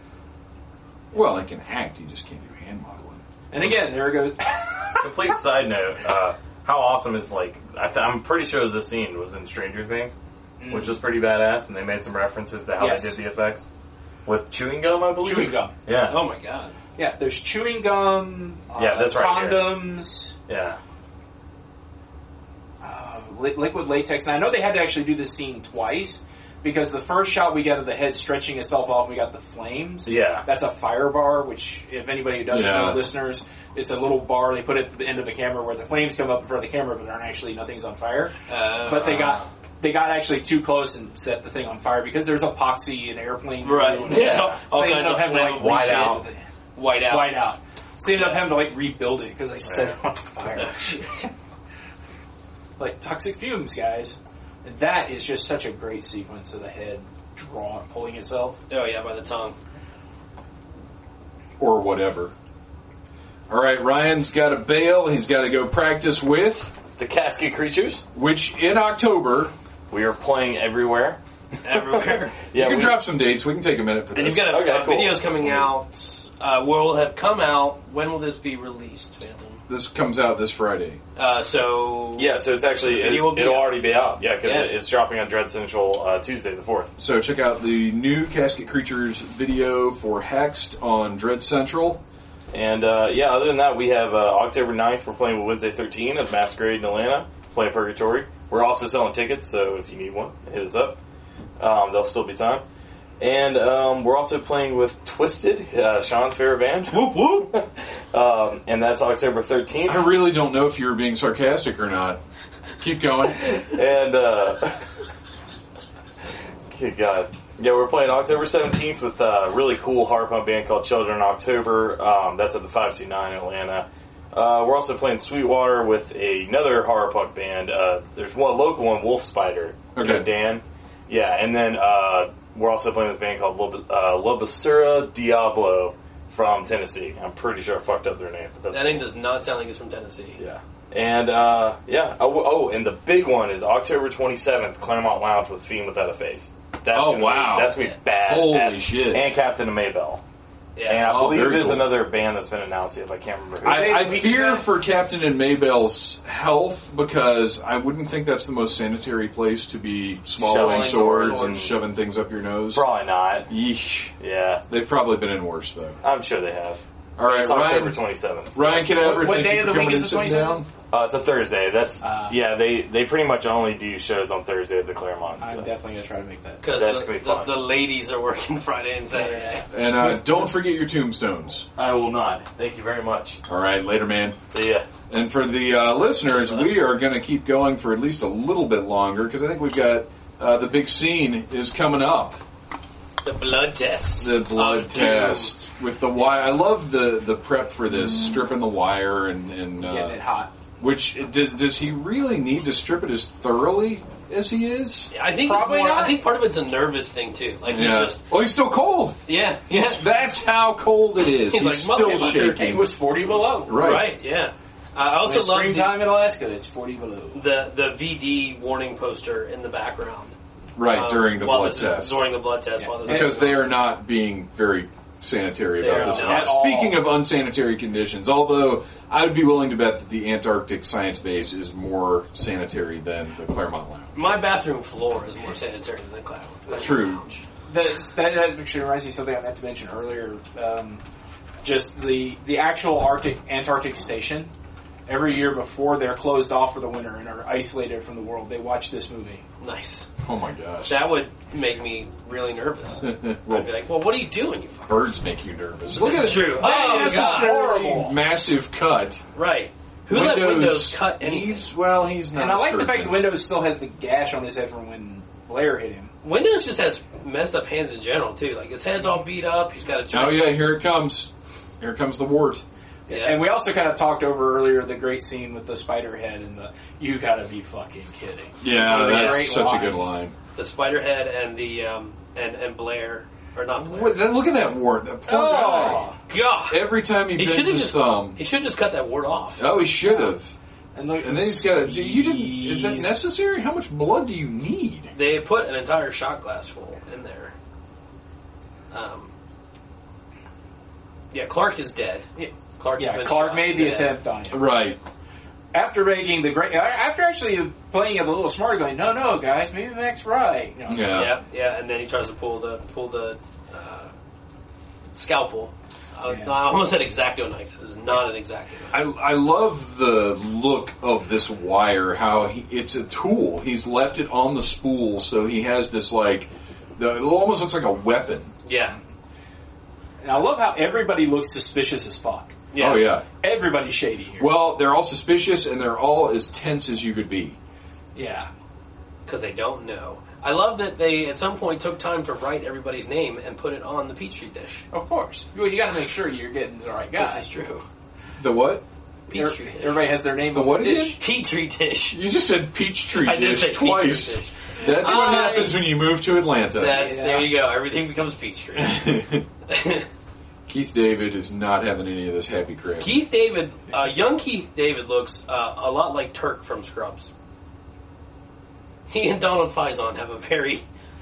well, he can act, he just can't do hand modeling. And again, there it goes. Complete side note: uh, How awesome is like? I th- I'm pretty sure this scene was in Stranger Things, which was pretty badass, and they made some references to how Yes. they did the effects with chewing gum, I believe. chewing gum. Yeah. Oh my god. Yeah, there's chewing gum. Uh, Yeah, that's right here. Condoms. Yeah. li- liquid latex. And I know they had to actually do this scene twice because the first shot we got of the head stretching itself off, we got the flames. Yeah. That's a fire bar, which if anybody who doesn't Yeah. know, listeners, it's a little bar they put at the end of the camera where the flames come up in front of the camera, but aren't actually nothing's on fire. Uh, But they got they got actually too close and set the thing on fire because there's epoxy and airplane Right. glue and Yeah. all that. So All they ended kinds up of having to like flammable shit. white out. The, white out. white out. So they ended up having to like rebuild it because they set it on fire like toxic fumes, guys. And that is just such a great sequence of the head drawing, pulling itself. Oh yeah, by the tongue. Or whatever. Alright, Ryan's got a bail, he's got to go practice with, The casket creatures. which in October, We are playing everywhere. Everywhere. Yeah. you can we- drop some dates, we can take a minute for and this. you've got a, Okay, uh, cool. videos coming out. Uh, will have come out. When will this be released, Phantom? this comes out this Friday. Uh, so Yeah, so it's actually it, Video will will be out. already be out. Yeah, because Yeah. it's dropping on Dread Central uh, Tuesday the fourth. So check out the new Casket Creatures video for Hexed on Dread Central. And uh, yeah, other than that, we have uh, October 9th, we're playing with Wednesday 13 of Masquerade in Atlanta, playing Purgatory. We're also selling tickets, so if you need one, hit us up. Um, there'll still be time. And um, we're also playing with Twisted, uh, Sean's favorite band. Whoop whoop! um, and that's October 13th. I really don't know if you were being sarcastic or not. Keep going. and uh, Good God. Yeah, we're playing October 17th with a really cool hard punk band called Children in October. Um, that's at the 529 in Atlanta. Uh, we're also playing Sweetwater with another horror punk band. Uh, there's one local one, Wolf Spider. You know Okay. Dan. Yeah, and then uh, we're also playing this band called Lob- uh, Lobosura Diablo from Tennessee. I'm pretty sure I fucked up their name, but that's That name does not sound like it's from Tennessee. yeah. And, uh, yeah. Oh, oh, and the big one is October 27th, Claremont Lounge with Fiend Without a Face. That's Oh, gonna wow. Be, that's going to be bad. Holy shit. And Captain Maybell. Yeah. And I Oh, believe very there's cool. another band that's been announced yet, but I can't remember who. I, We I could fear say- for Captain and Maybell's health because I wouldn't think that's the most sanitary place to be swallowing Shoveling swords swords. and shoving things up your nose. Probably not. Yeesh. Yeah. They've probably been in worse though. I'm sure they have. All right, It's October Ryan. 27th. Ryan, can I ever What- what thank day you of for the week coming is and the sitting 27th? down? Uh, it's a Thursday. That's, Uh, Ah. yeah, they, they pretty much only do shows on Thursday at the Claremont. I'm so. definitely gonna try to make that. Because That's the, gonna be the- fun. the ladies are working Friday and Saturday. And uh, don't forget your tombstones. I will not. Thank you very much. All right, later, man. See ya. And for the uh, listeners, we are going to keep going for at least a little bit longer because I think we've got uh, the big scene is coming up. The blood test. The blood of doom. test with the wire. I love the, the prep for this, Mm. stripping the wire and and Getting it uh, hot. which does, does he really need to strip it as thoroughly as he is? I think Probably it's more, not. I think part of it's a nervous thing too. Like he's just Oh, he's still cold. yeah, yeah, That's how cold it is. He's, He's like, still "Motherfucker." shaking. It was 40 below. Right. right. yeah. I In also love the, springtime in Alaska, it's 40 below. the the VD warning poster in the background right um, during the while blood this is- test. During the blood test, Yeah. while this is because going they are not being very sanitary They about are this. not Now, at all. Speaking of unsanitary conditions, although I would be willing to bet that the Antarctic science base is more sanitary than the Claremont Lounge. on. my bathroom floor is more sanitary than the cloud. True. That, that, that actually reminds me of something I meant to mention earlier. Um, just the the actual Arctic Antarctic station. Every year before they're closed off for the winter and are isolated from the world, they watch this movie. Nice. Oh my gosh. That would make me really nervous. Well, I'd be like, well, what are you doing? You fuck? birds make you nervous. This is true. Oh, is God. true. Horrible. Massive cut. Right. Who let Windows cut anything? He's, well, he's not. And I like the fact Sturgeon. that Windows still has the gash on his head from when Blair hit him. Windows just has messed up hands in general too. Like his head's all beat up. He's got a Oh giant. yeah, here it comes. Here comes the wart. yeah. And we also kind of talked over earlier the great scene with the spider head and the "You gotta be fucking kidding." It's one Yeah, of the great that's such a good lines. line. the spider head and the um and and Blair or not Blair. What, that- look at that wart. That poor Oh. guy. God, Every time he, he should bends have his just thumb. um, he should just cut that word off. Oh, he should have. And, look, And then he's got to. You didn't. Is that necessary? How much blood do you need? They put an entire shot glass full in there. Um, yeah, Clark is dead. Clark, Yeah, Clark made the attempt on him Right. after making the great. After actually playing it a little smart, going, "No, no, guys, maybe Mac's right." You know, Yeah. Yeah. yeah, and then he tries to pull the pull the uh, scalpel. I, Yeah. I almost said exacto knife. It was not an exacto knife. I, I love the look of this wire. How he, it's a tool. He's left it on the spool, so he has this like. The, it almost looks like a weapon. Yeah, And I love how everybody looks suspicious as fuck. yeah, Oh yeah. Everybody's shady here. Well, they're all suspicious and they're all as tense as you could be. yeah, because they don't know. I love that they at some point took time to write everybody's name and put it on the petri dish. of course. Well, you got to make sure you're getting the right guy. This is true. The what? Petri dish. Everybody has their name The on what the dish. again? Petri dish. You just said peach tree I did dish say petri twice. dish. That's what I- happens when you move to Atlanta. That's Yeah. there you go. Everything becomes Petri. Keith David is not having any of this happy crap. Keith David, uh, young Keith David looks uh, a lot like Turk from Scrubs. He and Donald Faison have a very